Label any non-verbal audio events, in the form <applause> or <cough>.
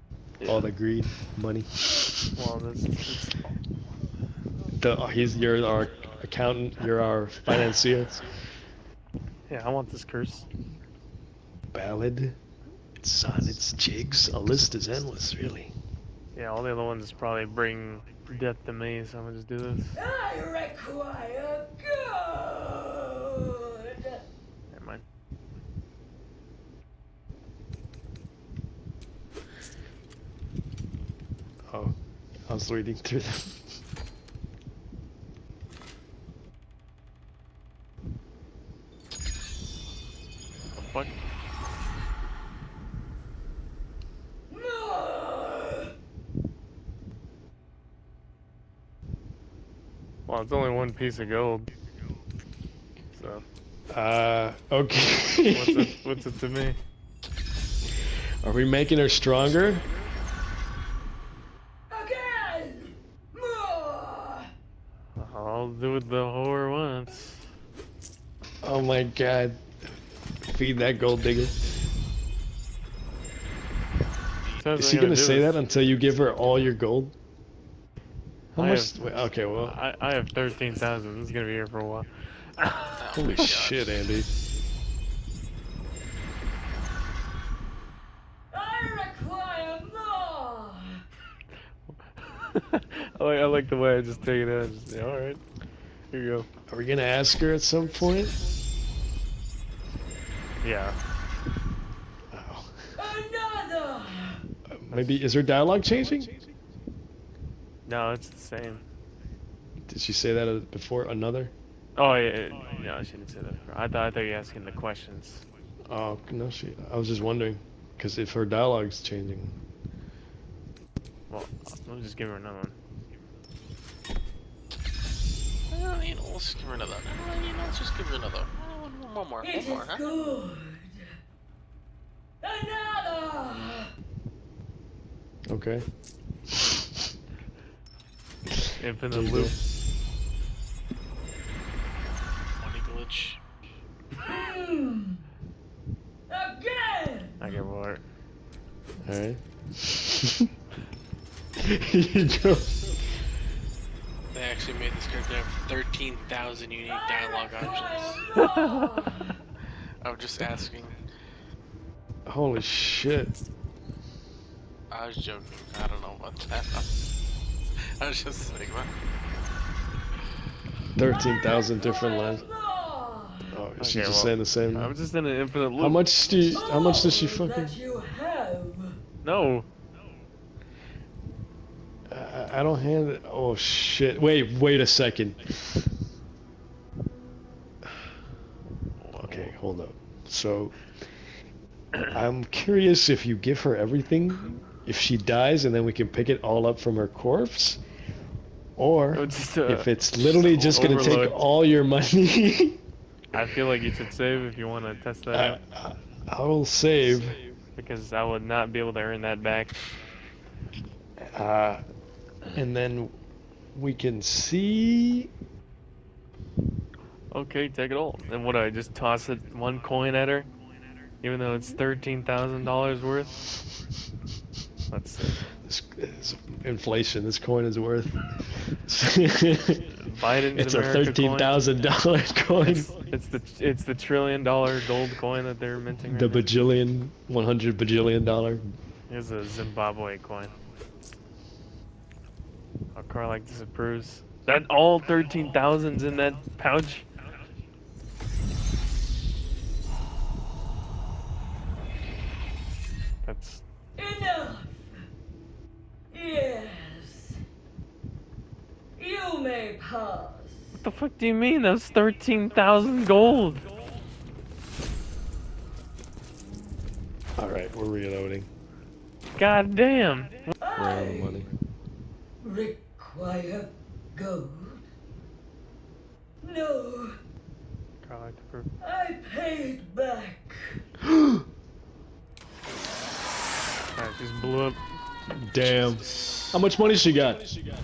All the greed, money. Well, this, this, The, oh, he's you're our accountant. You're our financier. yeah, I want this curse. Ballad, sonnets, jigs. A list is endless, really. Yeah, all the other ones probably bring death to me, so I'm gonna just do this. I require good. Never mind. Oh, I was reading through them. Well, it's only one piece of gold. So, Uh, okay. what's it, what's it to me? Are we making her stronger? Again. More. I'll do it the whore once. Oh my god. Feed that gold digger. Is she gonna say that until you give her all your gold? How I much? have- wait, okay, well, I, I have 13,000. This is gonna be here for a while. <laughs> holy <laughs> shit, Andy. I require more. I like I like the way I just take it out. Just, yeah, all right, here you go. Are we gonna ask her at some point? Yeah. Oh. Another. Uh, Maybe is her dialogue changing? No, it's the same. Did she say that before? Another? Oh yeah, no, I shouldn't say that. I thought I thought you were asking the questions. Oh no, she. I was just wondering, because if her dialogue's changing. Well, let me just give her another one. Well, you know, let's give her another. Well, you know, let's just give her another. Well, one, one more, It one more, huh? good. Another. Okay. <laughs> Infinite There loop. Money glitch. Hmm. Again. I get more. All right. <laughs> <laughs> you go. They actually made this character have 13,000 unique dialogue options. <laughs> I'm just asking. Holy shit. I was joking. I don't know what that. <laughs> I was just saying, what? Thirteen thousand different lines. Oh, is she Okay, just well, saying the same? I'm just in an infinite loop. How much do you, How much does she fucking? That you have. No. I, don't hand it. Oh shit! Wait, wait a second. Okay, hold up. So, I'm curious if you give her everything, if she dies, and then we can pick it all up from her corpse, or It's just, uh, if it's literally just gonna overload. take all your money. <laughs> I feel like you should save if you want to test that I, out, I, I will save. because I would not be able to earn that back. Uh, and then we can see. Okay, take it all. And what do I just toss it one coin at her, even though it's thirteen thousand dollars worth? Let's see. This, inflation. This coin is worth. <laughs> Biden's it's a America thirteen coin. thousand dollar coin. It's, it's the it's the trillion dollar gold coin that they're minting. The Right now. bajillion, one hundred bajillion dollar. Here's a Zimbabwe coin. Oh, Karlach disapproves. That all thirteen thousands in that pouch. That's Enough. Yes. You may pass. what the fuck do you mean? That's thirteen thousand gold. All right, we're reloading. God damn. We're out of money. Require gold. No, Karlach disapproves. I paid back. <gasps> Alright, just blew up. Damn. How much money she got?